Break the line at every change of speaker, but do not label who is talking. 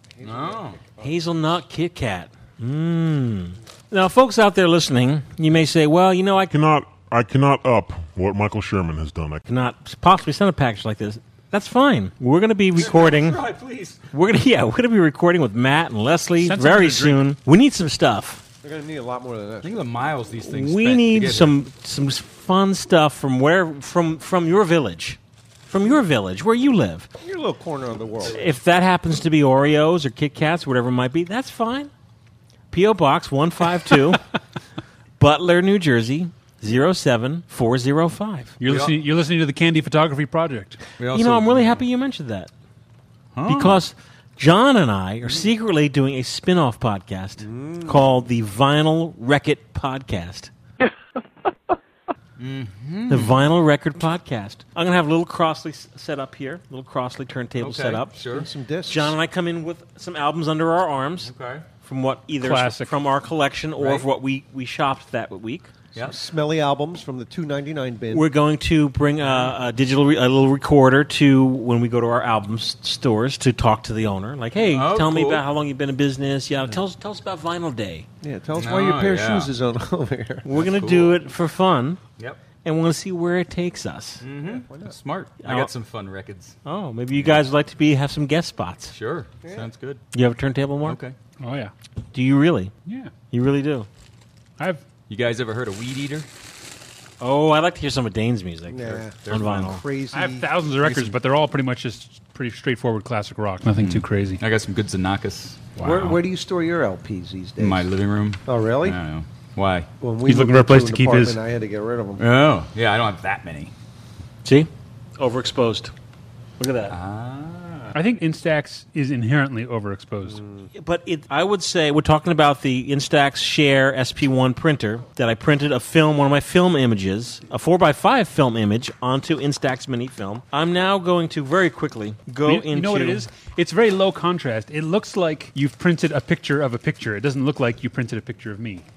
Oh.
Hazelnut Kit Kat. Mmm. Now, folks out there listening, you may say, "Well, you know, I
Cannot I cannot up what Michael Sherman has done. I
cannot possibly send a package like this." That's fine. We're going to be recording.
Try, please.
We're going to yeah, we're going to be recording with Matt and Leslie
Send
very
something to
soon. We need some stuff.
They're going to need a lot more than
Think of the miles these things.
we
spent to
need
get
some some fun stuff from where from from your village from your village where you live
that. Your little corner of the world.
if that happens to be oreos or kit kats whatever it might be that's fine po box 152 butler new jersey 07405
You're
We
listening. You're listening to the Candy Photography Project.
here. We
you
also-
know i'm really happy you mentioned that because john and i are secretly doing a spin-off
Mm.
podcast called the vinyl wreck it podcast Mm-hmm. The Vinyl Record Podcast. I'm going to have little Crossley s- set up here, little Crossley turntable
Okay,
set up.
sure. And some
discs. John and I come in with some albums under our arms.
Okay.
From what either
Classic.
from our collection or
Right.
of what we, we shopped that week.
Some smelly albums from the two ninety nine bin.
We're going to bring a, a digital, re- a little recorder to when we go to our album s- stores to talk to the owner. Like, hey,
Oh,
tell me
cool.
about how long you've been in business. Yeah, tell us, tell us about Vinyl Day.
Yeah, tell us why your pair of shoes is on over here.
We're going to do it for fun.
Yep.
And we're going to see where it takes us.
Mm-hmm. Smart. I
Now-
got some fun records.
Oh, maybe you guys would like to be have some guest spots.
Sure. Sounds good.
You have a turntable, Mark?
Okay.
Oh yeah.
Do you really?
Yeah.
You really do.
I've.
You guys ever heard of Weed Eater?
Oh, I'd like to hear some of Dane's music.
Nah.
on vinyl.
I have thousands of records, but they're all pretty much just pretty straightforward classic rock. Mm. Nothing too crazy.
I got some good Zanakis.
Where, where do you store your LPs these days?
In my living room.
Oh, really?
I don't know. Why?
When we He's looking moved for a place into to an keep his- apartment, I had to get rid of 'em.
Oh, yeah, I don't have that many.
See? Overexposed. Look at that.
I think Instax is inherently
Mm.
overexposed.
But it, I would say we're talking about the Instax Share SP1 printer that I printed a film, one of my film images, a 4x5 film image, onto Instax Mini Film. I'm now going to very quickly go
you,
into.
you know what it is? It's very low contrast. It looks like you've printed a picture of a picture. It doesn't look like you printed a picture of me.